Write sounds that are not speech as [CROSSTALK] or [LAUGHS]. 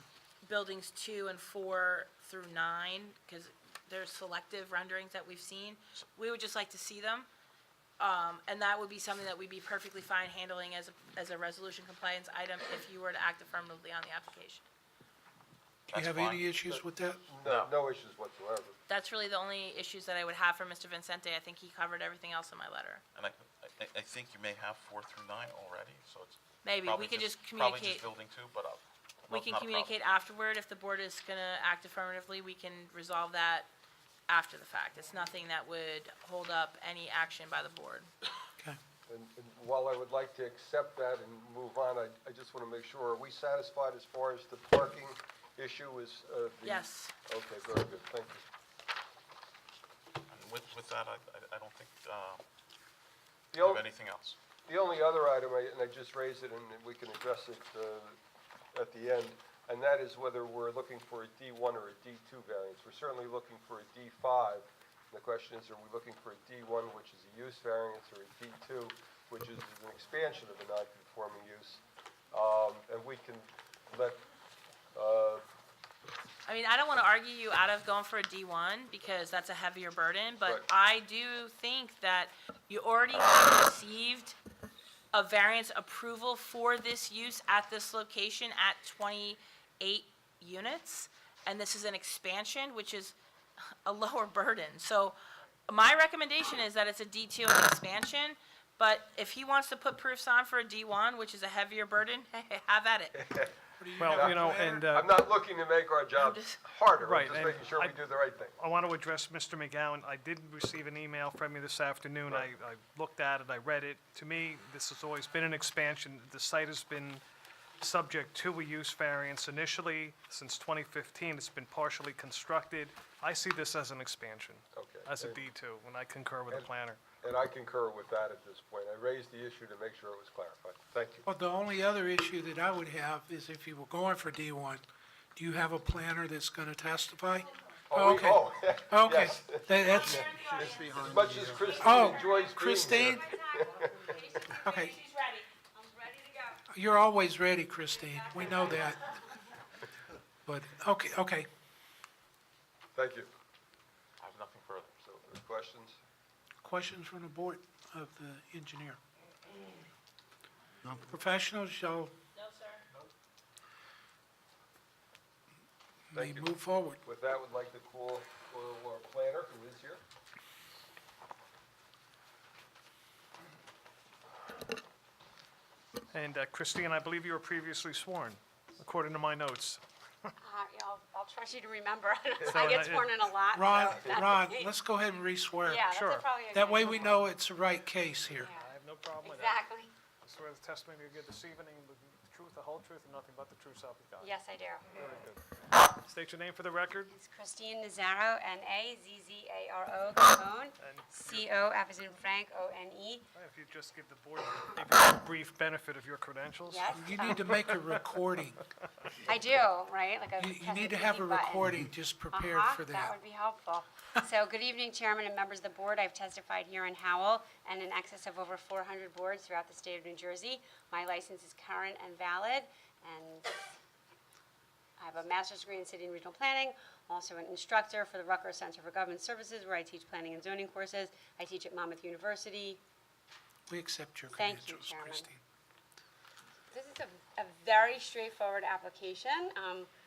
buildings two and four through nine, because there's selective renderings that we've seen. We would just like to see them. Um, and that would be something that we'd be perfectly fine handling as, a as a resolution compliance item if you were to act affirmatively on the application. Do you That's have any fine. issues with that? No, no issues whatsoever. That's really the only issues that I would have for Mr. Vincente. I think he covered everything else in my letter. And I, I, I think you may have four through nine already, so it's. Maybe, probably we could just Probably just communicate, building two, but I'll. no, we can not a problem. communicate afterward. If the board is gonna act affirmatively, we can resolve that after the fact. It's nothing that would hold up any action by the board. Okay. And and while I would like to accept that and move on, I, I just want to make sure, are we satisfied as far as the parking issue is, uh, the? Yes. Okay, very good, thank you. And with, with that, I, I- I don't think, uh, The we have on- anything else. The only other item, I- and I just raised it, and we can address it uh, at the end, and that is whether we're looking for a D1 or a D2 variance. We're certainly looking for a D5. The question is, are we looking for a D1, which is a use variance, or a D2, which is an expansion of a non-conforming use? Um, And we can let, uh, I mean, I don't want to argue you out of going for a D1 because that's a heavier burden, but Right. I do think that you already have received a variance approval for this use at this location at 28 units, and this is an expansion, which is a lower burden. So my recommendation is that it's a D2 and an expansion, but if he wants to put proofs on for a D1, which is a heavier burden, [LAUGHS] have at it. Well, you know, and uh, I'm not looking to make our job just- harder, I'm Right, just and making sure we I- do the right thing. I want to address Mr. McGowan. I did receive an email from you this afternoon. I, I looked at it, I read it. To me, this has always been an expansion. The site has been subject to a use variance initially. Since 2015, it's been partially constructed. I see this as an expansion, Okay. as a And- D2, and I concur with the And- planner. And I concur with that at this point. I raised the issue to make sure it was clarified. Thank you. Well, the only other issue that I would have is if you were going for D1, do you have a planner that's going to testify? Oh, we- Okay. oh, [LAUGHS] Okay, yes. Tha- that's, As much as Oh, Christine enjoys being Christine, here. Okay. She's ready. I'm ready to go. you're always ready, Christine, we know that. But, okay, okay, Thank you. I have nothing further. So, any questions? questions from the board of the engineer? Professionals shall No, sir. may Thank you. move forward. With that, would like to call, call our planner, who is here. And uh, Christine, I believe you were previously sworn, according to my notes. Uh, yeah, I'll, I'll trust you to remember. [LAUGHS] So, I uh, get sworn in a lot. so Ron, that's- Ron, let's go ahead and re-swear. Yeah, that's Sure. a- probably a That good way we one. know it's the right case here. Yeah, have no problem Exactly. I swear the testimony you give this evening will be the truth, the whole truth, and nothing but the truth, so help you God. Yes, I do. State your name for the record. It's Christine Nazaro, N-A-Z-Z-A-R-O, Capone, C-O, F as in Frank, E. O-N-E. If you just give the board [COUGHS] a brief benefit of your credentials. Yes, You um, need to make a [LAUGHS] recording. I do, right? Like a. You, you press need to the have a delete button. recording just prepared Uh-huh, for That that. would be helpful. So, good evening, Chairman and members of the board. I've testified here in Howell and in excess of over 400 boards throughout the state of New Jersey. My license is current and valid, and I have a master's degree in city and regional planning, also an instructor for the Rucker Center for Government Services, where I teach planning and zoning courses. I teach at Monmouth University. We accept your Thank you, credentials, Chairman. Christine. This is a, a very straightforward application, um,